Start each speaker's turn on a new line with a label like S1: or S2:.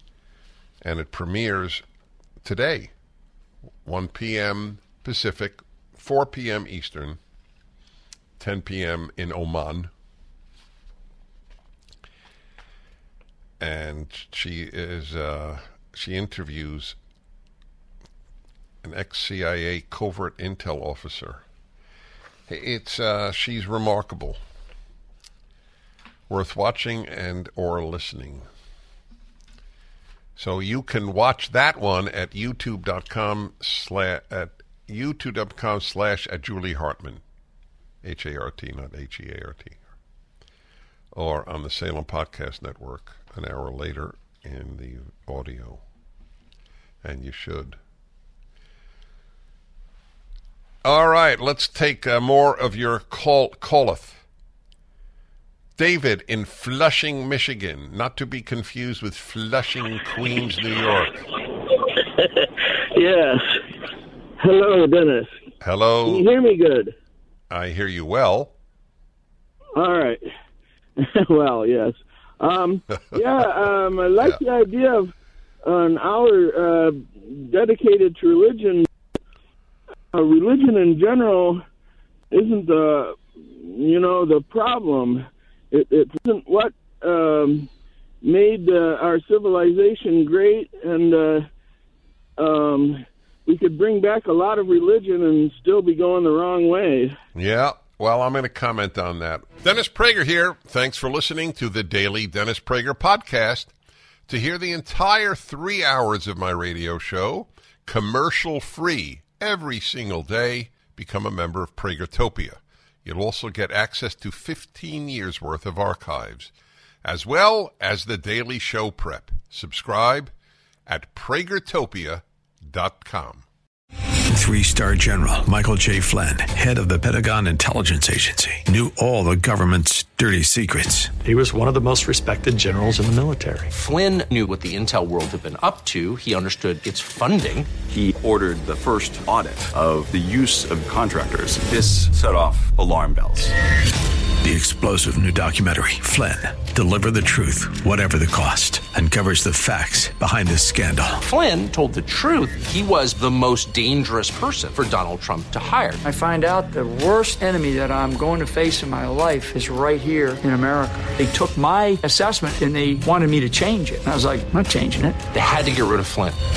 S1: And it premieres today, 1 p.m. Pacific, 4 p.m. Eastern, 10 p.m. in Oman. And she is uh, she interviews an ex-CIA covert intel officer. It's uh, she's remarkable, worth watching and or listening. So you can watch that one at youtube.com slash at youtube.com slash at Julie Hartman, H A R T, not H E A R T, or on the Salem Podcast Network an hour later in the audio, and you should. All right, let's take uh, more of your call calleth. David in Flushing, Michigan, not to be confused with Flushing, Queens, New York.
S2: yes. Hello, Dennis.
S1: Hello.
S2: Can you hear me good?
S1: I hear you well.
S2: All right. well, yes. Um, yeah, um, I like yeah. the idea of an hour uh, dedicated to religion. Uh, religion in general isn't the, you know, the problem. It, it isn't what um, made uh, our civilization great, and uh, um, we could bring back a lot of religion and still be going the wrong way.
S1: Yeah, well, I'm going to comment on that. Dennis Prager here. Thanks for listening to the daily Dennis Prager podcast. To hear the entire three hours of my radio show, commercial free, every single day, become a member of Pragertopia. You'll also get access to 15 years worth of archives, as well as the daily show prep. Subscribe at pragertopia.com. Inc.com.
S3: Three star general Michael J. Flynn, head of the Pentagon Intelligence Agency, knew all the government's dirty secrets.
S4: He was one of the most respected generals in the military.
S5: Flynn knew what the intel world had been up to, he understood its funding.
S6: He ordered the first audit of the use of contractors. This set off alarm bells.
S3: The explosive new documentary, Flynn, Deliver the Truth, Whatever the Cost, uncovers the facts behind this scandal.
S5: Flynn told the truth. He was the most dangerous person for Donald Trump to hire.
S7: I find out the worst enemy that I'm going to face in my life is right here in America. They took my assessment and they wanted me to change it. And I was like, I'm not changing it.
S5: They had to get rid of Flynn